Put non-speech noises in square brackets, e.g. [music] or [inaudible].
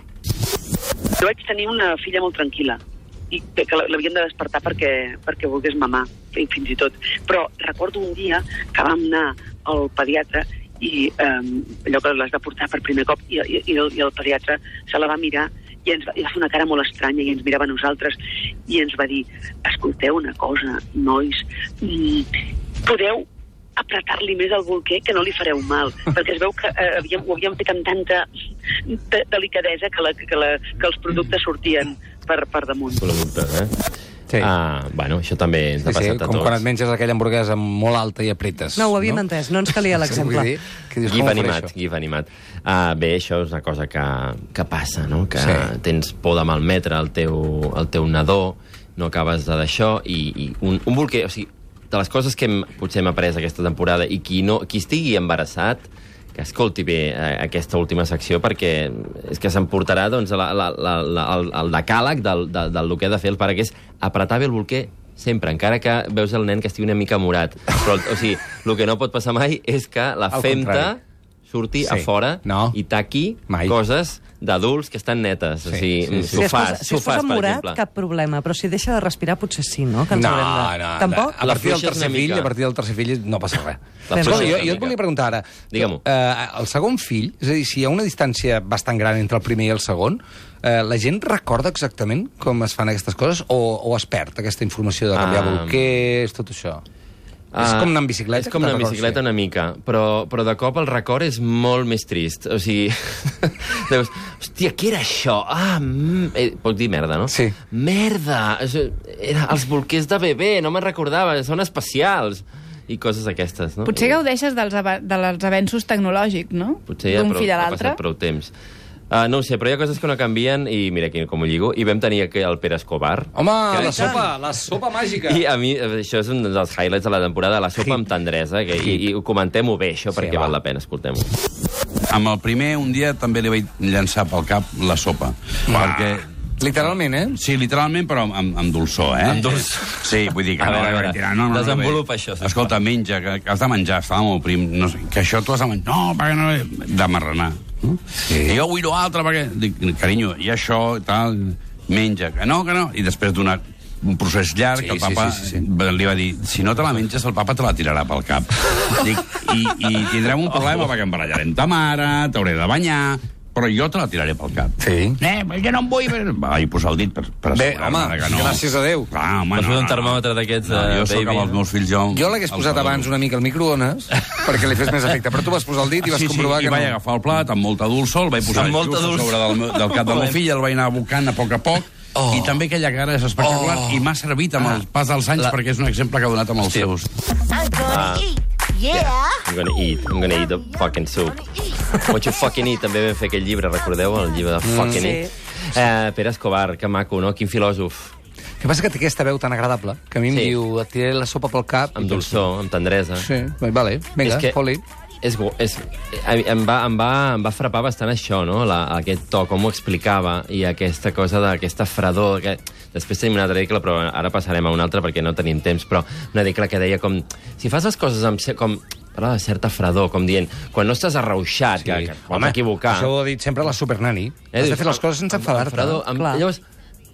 Jo vaig tenir una filla molt tranquil·la i que, que l'havien de despertar perquè, perquè volgués mamar, i fins i tot. Però recordo un dia que vam anar al pediatre i eh, allò que les va portar per primer cop i, i, i, el, i el pediatre se la va mirar i ens va, i va fer una cara molt estranya i ens mirava a nosaltres i ens va dir escolteu una cosa, nois mm, podeu apretar-li més al bolquer que no li fareu mal, perquè es veu que eh, havíem, ho havíem fet amb tanta de, delicadesa que, la, que, la, que els productes sortien per, per damunt. Productes, eh? Sí. Ah, bueno, això també ens Sí, ha sí, passat a com tots. quan et menges aquella hamburguesa molt alta i apretes. No, ho havíem entès, no ens calia l'exemple. Vull dir, que dius, Gif com ho faré, animat, això? gif animat. Uh, bé, això és una cosa que, que passa, no? Que Sí. sí. tens por de malmetre el teu, el teu nadó, no acabes de d'això, i, i un, un bolquer... O sigui, de les coses que hem, potser hem après aquesta temporada i qui, no, qui estigui embarassat, que escolti bé eh, aquesta última secció perquè és que s'emportarà doncs, la, la, la, la, el, el decàleg del, del, del que ha de fer el pare, que és apretar bé el bolquer sempre, encara que veus el nen que estigui una mica morat. Però, o sigui, el que no pot passar mai és que la Al femta contrari. surti Sí. sí. a fora No. i taqui Mai. coses d'adults que estan netes. Sí, o sigui, sí, sí. Si es sofàs, posa, si es sofàs, posa per morat, exemple. cap problema, però si deixa de respirar potser sí, no? Que ens No, haurem de... no, Tampoc? A partir del fluixa és tercer una fill, mica- a partir del tercer fill no passa res. La Escolta, fluixa és jo, jo una et mica. volia preguntar ara, Digue-m'ho. eh, el segon fill, és a dir, si hi ha una distància bastant gran entre el primer i el segon, eh, la gent recorda exactament com es fan aquestes coses o, o es perd aquesta informació de canviar Ah. um... bolquers, tot això? és com anar amb bicicleta? És com anar amb bicicleta una mica, però, però de cop el record és molt més trist. O sigui, [laughs] deus, hòstia, què era això? Ah, mm, eh, pots dir merda, no? Sí. Merda! Això, era els bolquers de bebè, no me'n recordava, són especials. I coses aquestes, no? Potser I- gaudeixes dels, ava dels avenços tecnològics, no? Potser ja D'un prou, fill a ha l'altre. passat prou temps. Uh, no ho sé, però hi ha coses que no canvien i mira aquí com ho lligo. I vam tenir aquí el Pere Escobar. Home, que la sopa, la sopa màgica. I a mi eh, això és un dels highlights de la temporada, la sopa amb tendresa. Que, i, I ho comentem-ho bé, això, perquè va. val la pena, escoltem-ho. Amb el primer, un dia, també li vaig llançar pel cap la sopa. Ah. Perquè... Literalment, eh? Sí, literalment, però amb, amb dolçor, eh? Amb dolçor. Sí, vull dir que... A no, veure, a veure, vaig tirar, no, no, no, desenvolupa bé. això, sisplau. Escolta, menja, que, que has de menjar, estava molt prim. No sé, que això t'ho has de menjar. No, perquè no... De marranar. No? Sí. I jo vull lo altre, perquè... Dic, carinyo, i això, i tal... Menja, que no, que no... I després d'una un procés llarg, Sí, sí, que el papa sí, sí, sí. li va dir si no te la menges el papa te la tirarà pel cap Dic, i, i tindrem un problema perquè em barallarem ta mare, t'hauré de banyar però jo te la tiraré pel cap Sí. Eh, però jo no em vull... però- Vaig posar el dit per, per Bé, assegurar-me home, que no. gràcies a Déu. Clar, home, Vas fer un termòmetre d'aquests, No, eh, jo sóc David, amb els no? meus fills, jo... Jo l'hagués posat abans una mica al [laughs] microones perquè li fes més efecte, però tu vas posar el dit i vas Ah, sí, comprovar sí, que i vaig no. agafar el plat amb molta dolçor, el vaig posar Amb molta just a dolçor. sobre del, meu- del cap [laughs] de la meva filla, el vaig anar abocant a poc a poc, oh. i també aquella cara és espectacular, oh. i m'ha servit amb el pas dels Ah. anys, La- la... perquè és un exemple que ha donat amb els seus. I'm gonna Ah. eat. Yeah. I'm gonna eat, I'm gonna eat a fucking soup. What you fucking eat, també vam fer aquell llibre, recordeu? El llibre de fucking Sí. eat. Eh, Pere Escobar, que maco, no? Quin filòsof. El que passa que té aquesta veu tan agradable que a mi em Sí. diu, et tiraré la sopa pel cap. Amb dolçor, amb tendresa. Sí, vale, vinga, és que foli. És, gu- és, a mi em, va, em, va, em va frapar bastant això, no? La, aquest to, com ho explicava, i aquesta cosa d'aquesta fredor... Que... Després tenim una altra regla, però ara passarem a una altra perquè no tenim temps, però una regla que deia com... Si fas les coses amb... ce- com parla de certa fredor, com dient, quan no estàs arrauxat, sí. que, que et pots equivocar... Això ho ha dit sempre la supernani. Eh, Has de dius, fer les coses sense amb- amb enfadar-te. fredor, amb- Clar. Llavors,